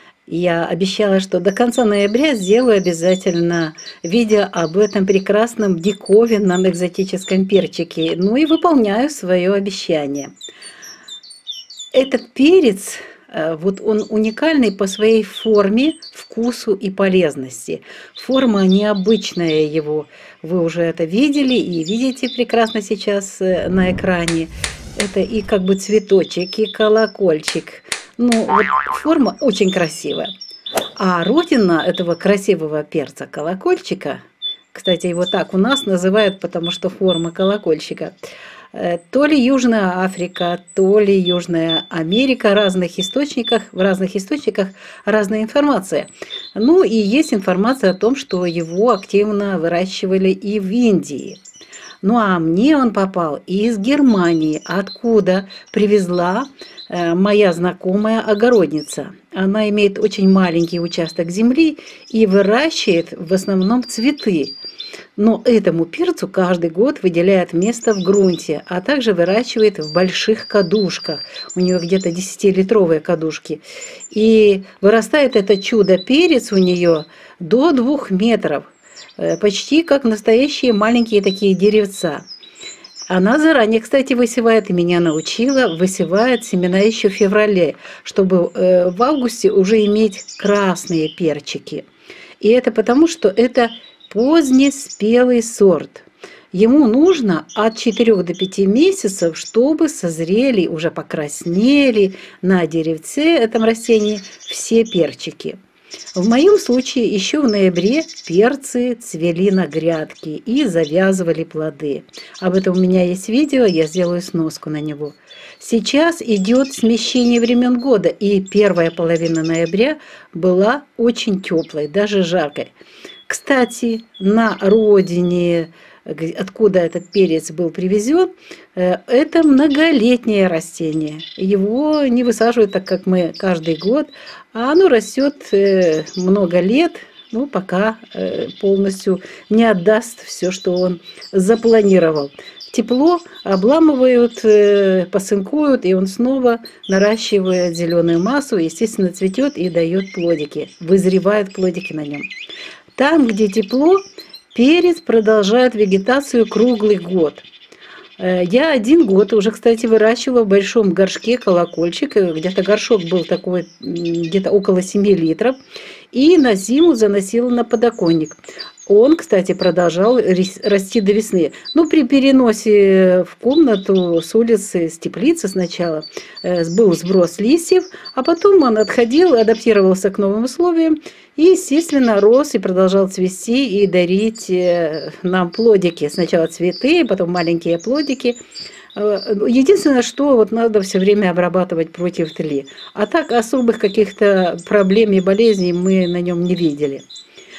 Я обещала, что до конца ноября сделаю обязательно видео об этом прекрасном диковинном экзотическом перчике. Ну и выполняю свое обещание. Этот перец Э, вот он уникальный по своей форме, вкусу и полезности. Форма необычная его, вы уже это видели и видите прекрасно сейчас э, на экране. Это и как бы цветочек, и колокольчик. Ну, вот форма очень красивая. А родина этого красивого перца колокольчика, кстати, его так у нас называют, потому что форма колокольчика – Э, то ли Южная Африка, то ли Южная Америка, разных источниках, в разных источниках разная информация. Ну и есть информация о том, что его активно выращивали и в Индии. Ну а мне он попал из Германии, откуда привезла э, моя знакомая огородница. Она имеет очень маленький участок земли и выращивает в основном цветы. Но этому перцу каждый год выделяет место в грунте, а также выращивает в больших кадушках. У нее где-то 10-литровые кадушки. И вырастает это чудо-перец у нее до двух метров. Э, почти как настоящие маленькие такие деревца. Она заранее, кстати, высевает, и меня научила, высевает семена еще в феврале, чтобы э, в августе уже иметь красные перчики. И это потому, что это позднеспелый сорт. Ему нужно от 4 до 5 месяцев, чтобы созрели, уже покраснели на деревце этом растении все перчики. В моем случае еще в ноябре перцы цвели на грядке и завязывали плоды. Об этом у меня есть видео, я сделаю сноску на него. Сейчас идет смещение времен года, и первая половина ноября была очень теплой, даже жаркой. Кстати, на родине, откуда этот перец был привезен, это многолетнее растение. Его не высаживают так, как мы каждый год, а оно растет э, много лет, ну, пока э, полностью не отдаст все, что он запланировал. Тепло обламывают, посынкуют, и он снова наращивает зеленую массу, естественно, цветет и дает плодики, вызревают плодики на нем. Там, где тепло, перец продолжает вегетацию круглый год. Э, я один год уже, кстати, выращивала в большом горшке колокольчик. Э, где-то горшок был такой, где-то около 7 литров. И на зиму заносила на подоконник. Он, кстати, продолжал расти до весны. Но ну, при переносе в комнату с улицы, с теплицы сначала, э, был сброс листьев, а потом он отходил, адаптировался к новым условиям и, естественно, рос и продолжал цвести и дарить э, нам плодики. Сначала цветы, потом маленькие плодики. Э, единственное, что вот надо все время обрабатывать против тли. А так особых каких-то проблем и болезней мы на нем не видели.